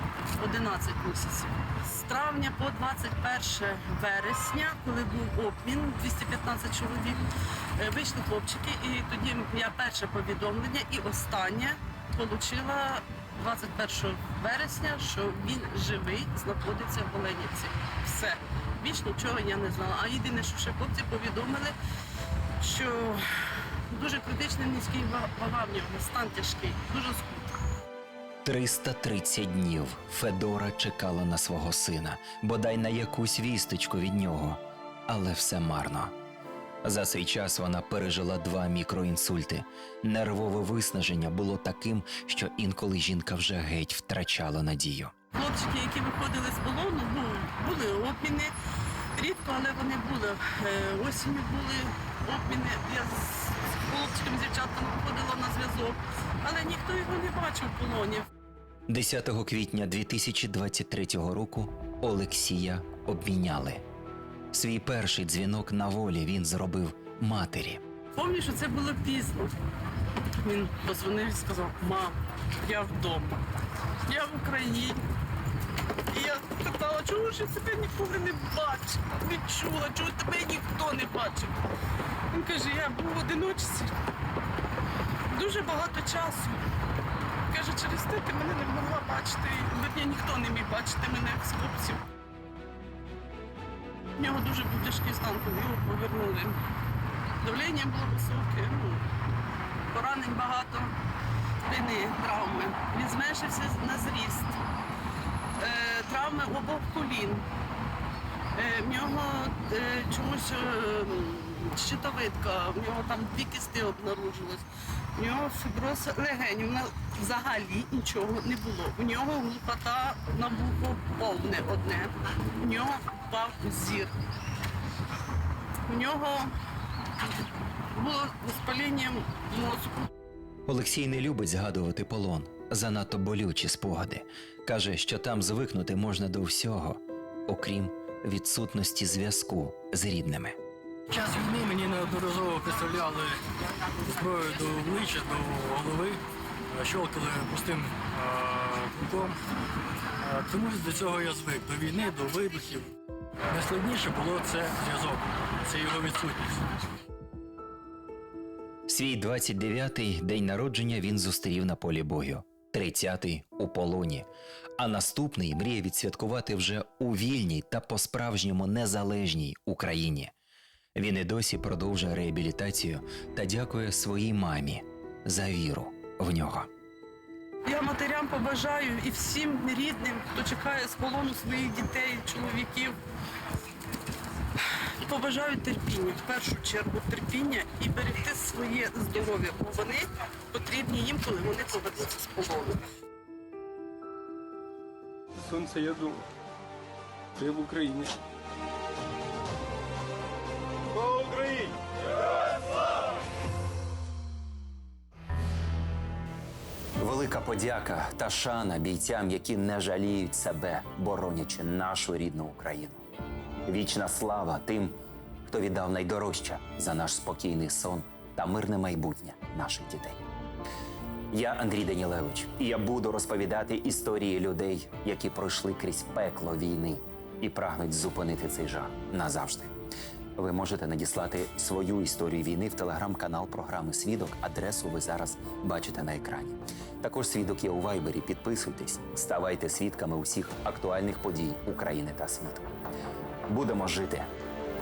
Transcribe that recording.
11 місяців. З травня по 21 вересня, коли був обмін 215 чоловік, е, вийшли хлопчики, і тоді я перше повідомлення і останнє отримала 21 вересня, що він живий, знаходиться в Оленівці. Все. Більш нічого я не знала. А єдине, що ще хлопці повідомили, що дуже критичний низький ва- вага в нього, стан тяжкий, дуже скрутний. 330 днів Федора чекала на свого сина, бодай на якусь вісточку від нього, але все марно. За цей час вона пережила два мікроінсульти. Нервове виснаження було таким, що інколи жінка вже геть втрачала надію. Хлопчики, які виходили з полону, ну, були обміни. Рідко, але вони були. Е, Осінню були обміни. Я з з хлопчиком, з дівчатками виходила на зв'язок, але ніхто його не бачив в полоні. 10 квітня 2023 року Олексія обміняли. Свій перший дзвінок на волі він зробив матері. Пам'ятаю, що це було пізно. Він позвонив і сказав: мам, я вдома, я в Україні. І я питала, чого ж я тебе ніколи не бачив, не чула, чого тебе ніхто не бачив. Він каже, я був в одиночці дуже багато часу. Каже, через те ти мене не могла бачити. Верні, ніхто не міг бачити мене з хлопців. В нього дуже був тяжкий стан, коли його повернули. Давлення було високе, ну, поранень багато, спини, травми. Він зменшився на зріст, е, травми обох колін. Е, в нього е, чомусь е, щитовидка, в нього там дві кисти обнаружились. В нього фіброз легенів, нього взагалі нічого не було. У нього глухота на повне одне. У нього впав зір. У нього було воспаління мозку. Олексій не любить згадувати полон, занадто болючі спогади. Каже, що там звикнути можна до всього, окрім відсутності зв'язку з рідними. В час війни мені неодноразово представляли зброю до обличчя, до голови, е, щелкали пустим е, кругом. Е, Тому до цього я звик. До війни, до вибухів. Найскладніше було це зв'язок, це його відсутність. Свій 29-й день народження він зустрів на полі бою, 30-й у полоні. А наступний мріє відсвяткувати вже у вільній та по-справжньому незалежній Україні. Він і досі продовжує реабілітацію та дякує своїй мамі за віру в нього. Я матерям побажаю і всім рідним, хто чекає з полону своїх дітей, чоловіків. Побажаю терпіння, в першу чергу терпіння і берегти своє здоров'я, бо вони потрібні їм, коли вони повернуться з полону. Сонце я дома. Ти в Україні. Велика подяка та шана бійцям, які не жаліють себе, боронячи нашу рідну Україну. Вічна слава тим, хто віддав найдорожче за наш спокійний сон та мирне майбутнє наших дітей. Я Андрій Данілевич, і я буду розповідати історії людей, які пройшли крізь пекло війни і прагнуть зупинити цей жах назавжди. Ви можете надіслати свою історію війни в телеграм-канал програми Свідок. Адресу ви зараз бачите на екрані. Також свідок є у Вайбері. Підписуйтесь, ставайте свідками усіх актуальних подій України та світу. Будемо жити